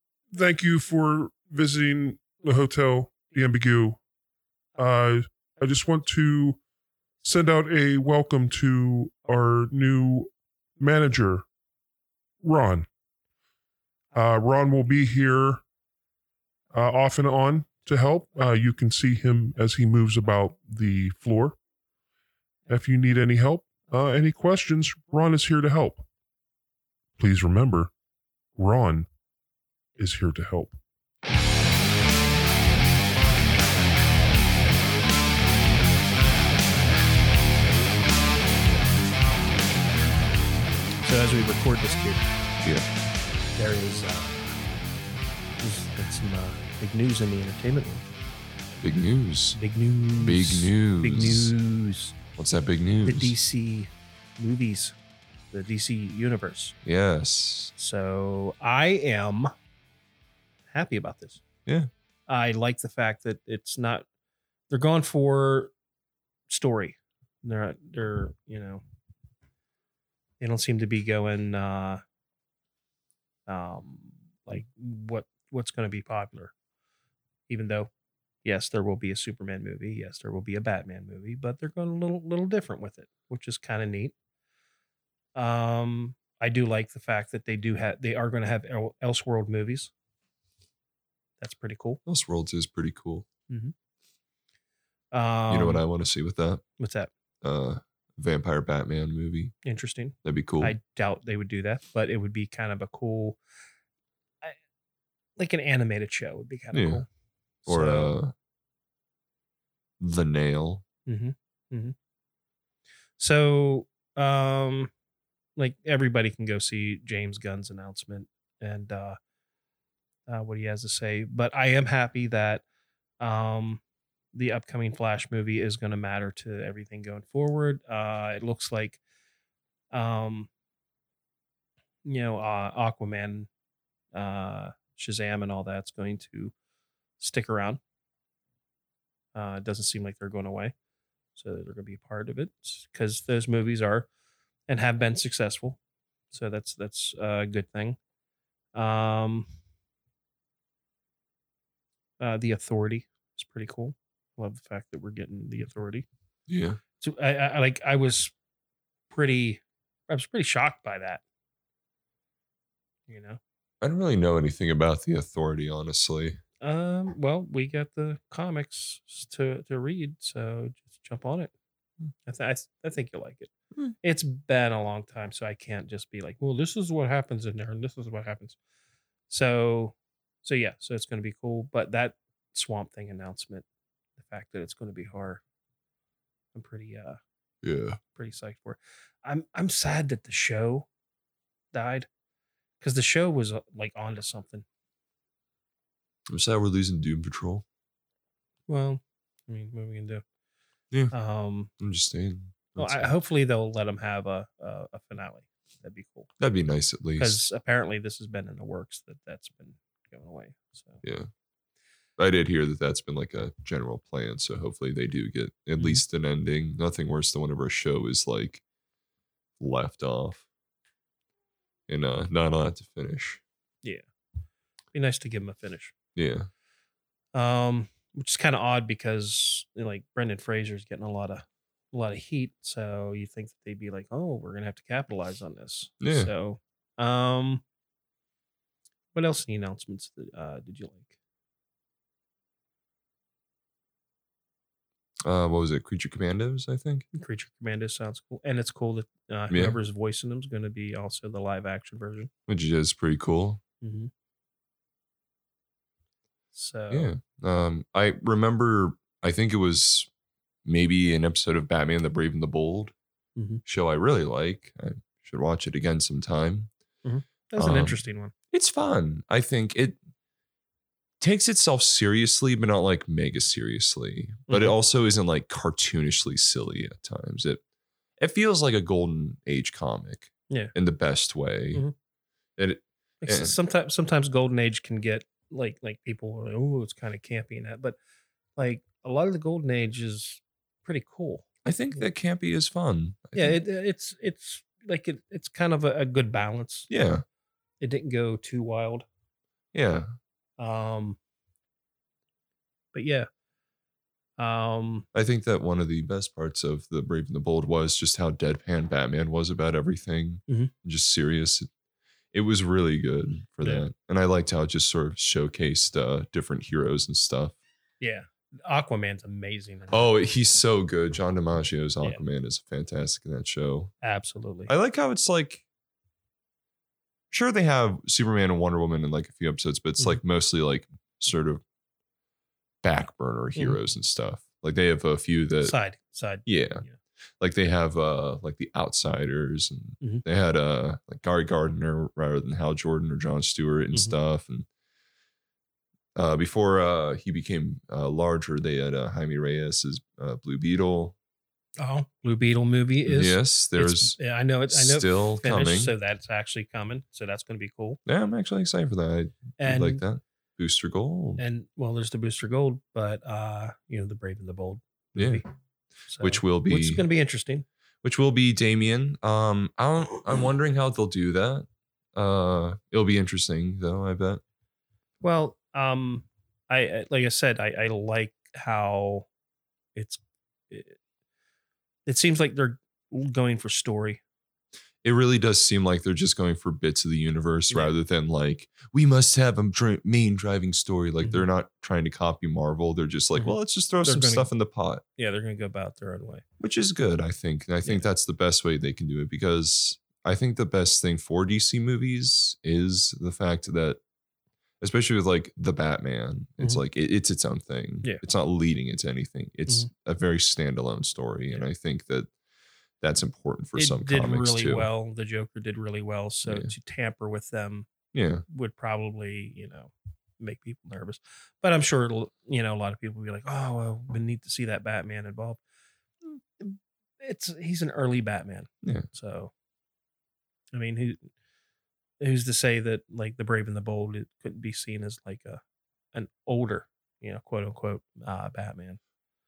thank you for visiting the Hotel D'Ambigu. Uh, I just want to send out a welcome to our new manager, Ron. Uh, Ron will be here uh, off and on to help. Uh, you can see him as he moves about the floor. If you need any help, uh, any questions, Ron is here to help. Please remember, Ron is here to help. So as we record this, kid, Yeah. there is uh, there's, there's some uh, big news in the entertainment world. Big news. Big news. Big news. Big news. What's that big news? The DC movies, the DC universe. yes. So I am happy about this. Yeah. I like the fact that it's not they're going for story. They're not they're, you know, they don't seem to be going uh um like what what's gonna be popular. Even though yes, there will be a Superman movie, yes, there will be a Batman movie, but they're going a little little different with it, which is kind of neat. Um I do like the fact that they do have they are going to have El- Elseworld movies. That's pretty cool. Elseworlds is pretty cool. Um, you know what I want to see with that? What's that? Uh, vampire Batman movie. Interesting. That'd be cool. I doubt they would do that, but it would be kind of a cool, I, like an animated show would be kind of Yeah. cool. or So- uh, the nail. Mm-hmm. Mm-hmm. So, um, like everybody can go see James Gunn's announcement and uh, uh, what he has to say. But I am happy that um, the upcoming Flash movie is going to matter to everything going forward. Uh, it looks like, um, you know, uh, Aquaman, uh, Shazam, and all that's going to stick around. Uh, it doesn't seem like they're going away. So they're going to be a part of it because those movies are and have been successful. So that's that's a good thing. Um, uh, the Authority is pretty cool. Love the fact that we're getting the Authority. Yeah. So I, I I like I was pretty I was pretty shocked by that. You know. I don't really know anything about the authority, honestly. Um, well, we got the comics to to read, so just jump on it. Mm, I, th- I, th- I think you'll like it. Hmm. It's been a long time, so I can't just be like, well, this is what happens in there, and this is what happens. So, so yeah, so it's going to be cool. But that Swamp Thing announcement, the fact that it's going to be horror, I'm pretty uh Yeah. pretty psyched for. I'm I'm sad that the show died because the show was uh, like onto something. I'm sad we're losing Doom Patrol. Well, I mean, what are we can do? Yeah. Um. I'm just saying. Well, That's- I, hopefully they'll let them have a, a a finale. That'd be cool that'd be nice at least. because apparently this has been in the works that that's been going away. So Yeah. I did hear that that's been like a general plan. So hopefully they do get at Mhm. least an ending. Nothing worse than whenever a show is like left off and uh, not allowed to finish. be nice to give them a finish. Yeah. Um, which is kind of odd because you know, like Brendan Fraser's getting a lot of a lot of heat, so you think that they'd be like, "Oh, we're gonna have to capitalize on this." Yeah. So, um, what else in the announcements that, uh, did you like? Uh, what was it? Creature Commandos, I think. Creature Commando sounds cool, and it's cool that uh, Yeah. whoever's voicing them is going to be also the live action version. Which is pretty cool. Mm-hmm. So Yeah. Um, I remember, I think it was maybe an episode of Batman the Brave and the Bold Mhm. show I really like. I should watch it again sometime. that's an Um, interesting one. It's fun. I think it takes itself seriously, but not like mega seriously. But it Mhm. also isn't like cartoonishly silly at times. It it feels like a golden age comic. Yeah. In the best way. Mhm. And it, Like, s- and- sometimes, sometimes Golden Age can get like like people are like, oh, it's kind of campy and that, but like a lot of the Golden Age is pretty cool. I think that campy is fun. I yeah, think- it, it's it's like it, it's kind of a, a good balance. yeah. It didn't go too wild. Yeah. Um, but yeah. Um, I think that one of the best parts of The Brave and the Bold was just how deadpan Batman was about everything, Mhm. just serious. It was really good for Yeah. that. And I liked how it just sort of showcased uh, different heroes and stuff. yeah. Aquaman's amazing. in that. Oh, he's so good. John DiMaggio's Yeah. Aquaman is fantastic in that show. absolutely. I like how it's like, sure, they have Superman and Wonder Woman in like a few episodes, but it's Mhm. like mostly like sort of back burner Mm-hmm. heroes and stuff. Like they have a few that side, side. Yeah. Yeah. Like they have uh like the outsiders and Mhm. they had uh like Gary Gardner rather than Hal Jordan or John Stewart and Mhm. stuff and uh before uh he became uh larger they had uh Jaime Reyes as uh, Blue Beetle. Oh, Blue Beetle movie is. yes, it's- there's yeah, I know it. I know. Still still finished, coming. So that's actually coming. So that's going to be cool. yeah, I'm actually excited for that. I do And like that. Booster Gold. and well, there's the Booster Gold, but uh, you know, the Brave and the Bold yeah. movie. So, Which will be which is going to be interesting. which will be Damien. Um I don't, I'm wondering how they'll do that. Uh it'll be interesting though, I bet. Well, um, I I- like I said, I, I like how it's. It, it seems like they're going for story. it really does seem like they're just going for bits of the universe Yeah. rather than like we must have a dri- main driving story. Like Mhm. they're not trying to copy Marvel. They're just like, Mhm. well, let's just throw They're some gonna- stuff in the pot, Yeah, they're going to go about their own way. which is good, I think. And I think Yeah. that's the best way they can do it because I think the best thing for DC movies is the fact that, especially with like the Batman, it's Mhm. like it, it's its own thing. Yeah. Mm-hmm. It's not leading into anything. It's a very standalone story, and I think that that's important for it some did comics really too. well. The Joker did really well, so Yeah. to tamper with them Yeah. would probably you know make people nervous. But I'm sure it'll you know a lot of people will be like, oh, well, we need to see that Batman involved. Mm, It's he's an early Batman, Yeah. So, I mean, who who's to say that like the Brave and the Bold it couldn't be seen as like a an older you know quote unquote uh, Batman,